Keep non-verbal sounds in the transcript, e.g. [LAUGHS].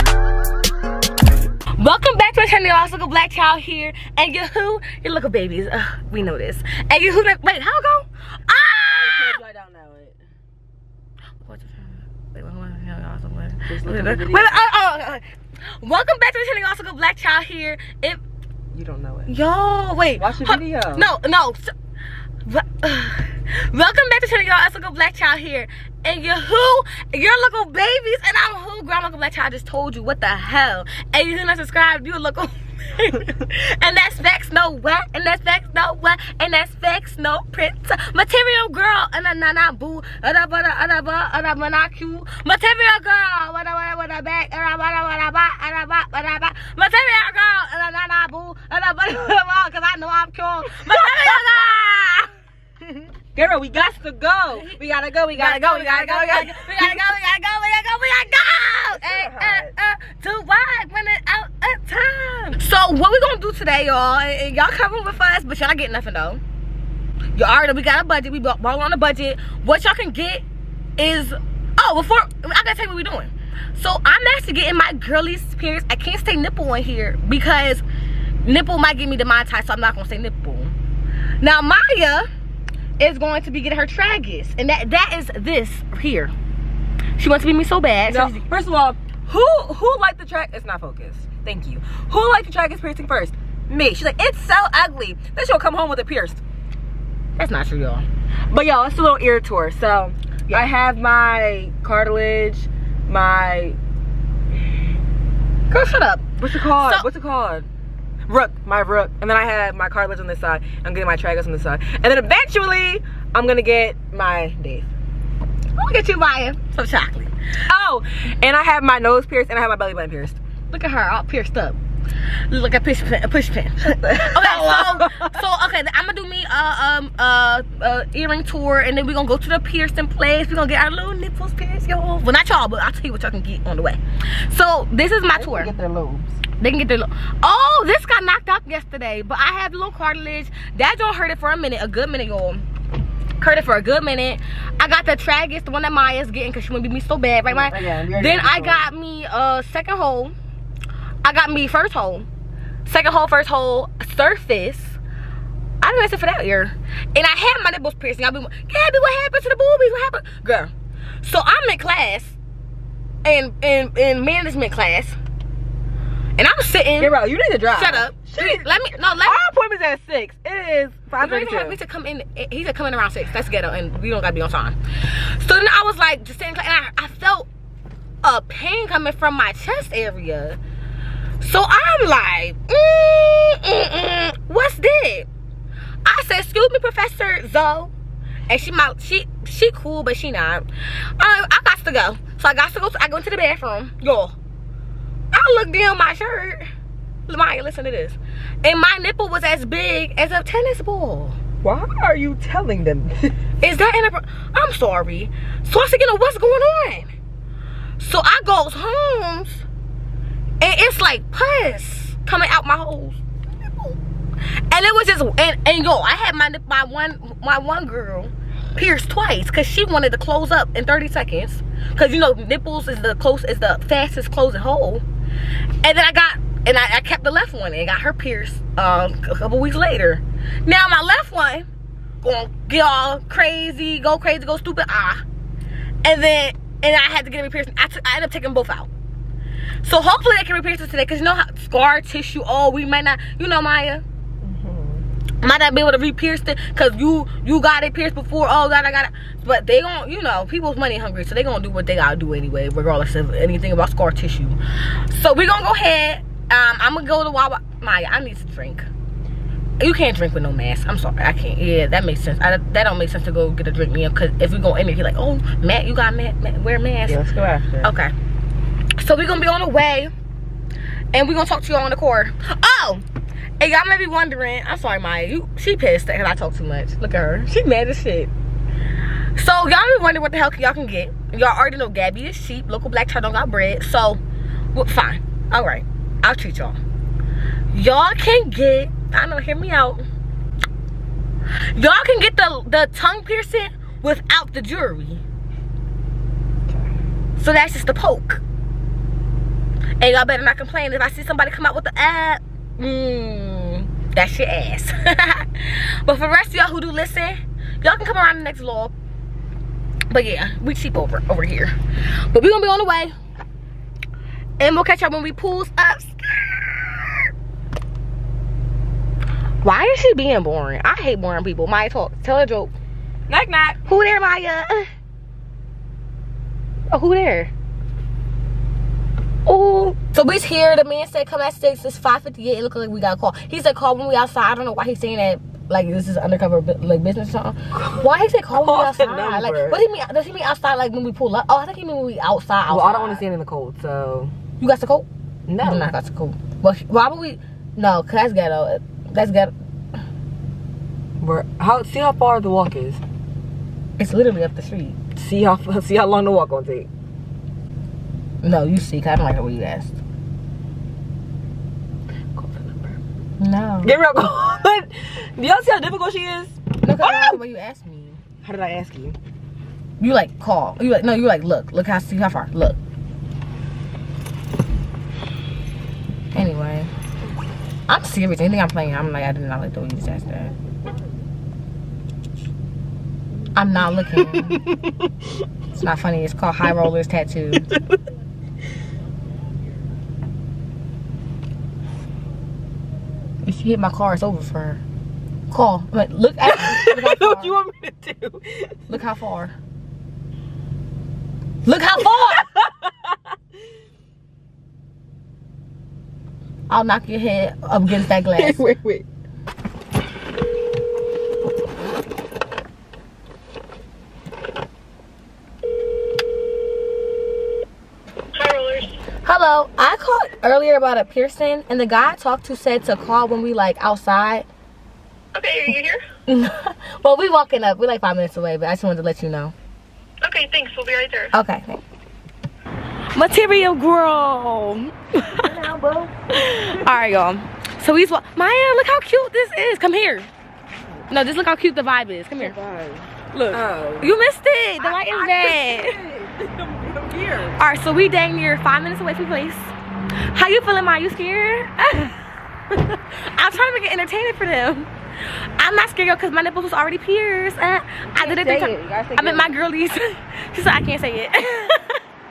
Black Child here. And you who? Your little babies. Uh, we know this. And you who? Wait, how go? Ah! I don't know it. Wait, wait, wait, wait, wait, wait, look wait, at the wait, video. oh. Welcome back to the channel. Also, go Black Child here. It, You don't know it. yo, wait. Watch the video. No, no. s- Wel- Welcome back to the channel, y'all. It's Uncle Black Child here. And you who? Your little babies. And I'm who? Grandma Uncle Black Child just told you. What the hell? And you didn't subscribe. You little And that's facts, no what? And that's facts, no what? And that's facts, no print. Material girl. And a nana boo. And a butter, and a butter, and a monocu. Material girl. What a, what a, what a back. And a butter, what a back. And a back, what a back. Material girl. And a nana boo. And a butter, what a back. Cause I know I'm cool. Material girl. Girl, we got to go. We gotta go. We gotta go, we gotta go, we gotta go, we gotta go, we gotta go, we gotta go, we gotta go. Hey, uh, uh, too wide when it's out of time. So what we gonna do today, y'all? Y'all coming with us, but y'all get nothing though. Y'all already we got a budget. We ball on a budget. What y'all can get is oh before I gotta tell you what we doing. So I'm actually getting my girlies pierced. I can't say nipple in here because nipple might get me demonetized, so I'm not gonna say nipple. Now Maya is going to be getting her tragus, and that that is this here. She wants to be me so bad. No, she's- first of all, who who liked the track? It's not focused. Thank you. Who liked the tragus piercing first? Me. She's like, it's so ugly. Then she'll come home with it pierced. that's not true, y'all. But y'all, it's a little ear tour. So I have my cartilage, my Girl, shut up. what's it called? So- what's it called? Rook, my rook. And then I have my cartilage on this side. I'm getting my tragus on this side. And then eventually I'm gonna get my daith. Look at you, Maya. Some chocolate. Oh, and I have my nose pierced and I have my belly button pierced. Look at her, all pierced up. Look at push pin. A push pin. [LAUGHS] okay, so so okay, I'm gonna do me uh um uh, uh earring tour, and then we're gonna go to the piercing place. We're gonna get our little nipples pierced, y'all. Well, not y'all, but I'll tell you what y'all can get on the way. So this is my tour. Can Get their lobes. They can get their. Oh, this got knocked out yesterday, but I had a little cartilage. That don't hurt it for a minute, a good minute, y'all. Hurt it for a good minute. I got the tragus, the one that Maya's getting, cause she wanna be me so bad, right, Maya? Yeah, Then I got me a second hole. I got me first hole, second hole, first hole, surface. I didn't answer for that ear. And I had my nipples piercing. I'll be, like, Gabby, what happened to the boobies? What happened? Girl. So I'm in class, in, in, in management class. And I'm sitting. Bro, you need to drive. Shut up. Let me, no, let me. Our appointment's at 6. It is 5 You don't even to come in. He said coming around six. That's ghetto, and we don't gotta be on time. So then I was like, just sitting, and I, I felt a pain coming from my chest area. So I'm like, mm, mm, mm, what's that? I said, excuse me, Professor Zoe. And she my she she cool, but she not. I I got to go. So I got to go. I go into the bathroom. Yo, I look down my shirt. Maya, listen to this. And my nipple was as big as a tennis ball. Why are you telling them? [LAUGHS] Is that in I'm sorry. So I said, you know, what's going on? So I goes home and it's like pus coming out my holes. And it was just and, and yo, I had my my one my one girl pierced twice because she wanted to close up in 30 seconds. Cause you know nipples is the close is the fastest closing hole. And then I got and I, I kept the left one and got her pierced um, a couple weeks later. Now my left one gonna get all crazy, go crazy, go stupid, ah. And then, and I had to get it pierced. I, I ended up taking both out. So hopefully they can repierce it today, cause you know how scar tissue. Oh, we might not, you know, Maya. Might not be able to re-pierce it, cause you you got it pierced before. Oh God, I got it. But they gon' you know, people's money hungry, so they gonna do what they gotta do anyway, regardless of anything about scar tissue. So we gonna go ahead. Um, I'm gonna go to Wawa. Maya, I need to drink. You can't drink with no mask. I'm sorry, I can't. Yeah, that makes sense. I, that don't make sense to go get a drink me because if we go in there, he like, oh, Matt, you got Matt, Matt wear a mask. let's go after. Okay. So we're gonna be on the way, and we're gonna talk to y'all on the core. Oh, and y'all may be wondering. I'm sorry, Maya. You she pissed because I talk too much. Look at her. She mad as shit. So y'all be wondering what the hell y'all can get. Y'all already know Gabby is cheap. Local black child don't got bread. So, well, fine. All right. I'll treat y'all. Y'all can get. I know. Hear me out. Y'all can get the the tongue piercing without the jewelry. So that's just the poke. And y'all better not complain if I see somebody come out with the app. Mmm, that's your ass. [LAUGHS] but for the rest of y'all who do listen, y'all can come around the next vlog. But yeah, we cheap over over here. But we gonna be on the way. And we'll catch y'all when we pulls up. Why is she being boring? I hate boring people. Maya talk. Tell a joke. Knock knock. Who there, Maya? Oh, who there? Oh, so we's here. The man said come at six. It's five fifty eight. It look like we got a call. He said call when we outside. I don't know why he's saying that. Like this is undercover like business or something. Why he said call when we outside? Like what do he mean? Does he mean outside like when we pull up? Oh, I think he mean when we outside. outside. Well, I don't want to stand in the cold, so You got the coat? no. I'm not got the coat. Well, why would we? No, cause that's ghetto. That's ghetto. We're, how see how far the walk is. It's literally up the street. See how [LAUGHS] see how long the walk gonna take. No, you see, cause I don't like the way you asked. Call the number. No. Get real. [LAUGHS] Do y'all see how difficult she is? No, cause I don't Ah! like the way you asked me. How did I ask you? You like call. You like no. You like look. Look how see how far. Look. Anyway, I'm serious. Anything I'm playing, I'm like I did not like the way you just asked that. I'm not looking. [LAUGHS] it's not funny. It's called High Rollers Tattoo. [LAUGHS] if you hit my car, it's over for her. Call. But look at. [LAUGHS] Look how what you want me to do? Look how far. Look how far! [LAUGHS] I'll knock your head up against that glass. [LAUGHS] wait, wait. Hi, rollers. Hello, I called earlier about a piercing, and the guy I talked to said to call when we like outside. Okay, are you here? [LAUGHS] well, we walking up. We're like five minutes away, but I just wanted to let you know. Okay, thanks. We'll be right there. Okay. Material girl. [LAUGHS] All right, y'all. So he's wa- Maya. Look how cute this is. Come here. No, just look how cute the vibe is. Come here. Look. Oh. You missed it. The light is bad. I'm [LAUGHS] here. All right, so we dang near five minutes away from the place. How you feeling, Maya? You scared? [LAUGHS] I'm trying to make it entertaining for them. I'm not scared, because my nipples was already pierced. Uh, I did it. it. times. You gotta say I mean, it. my girlies. [LAUGHS] she said I can't say it.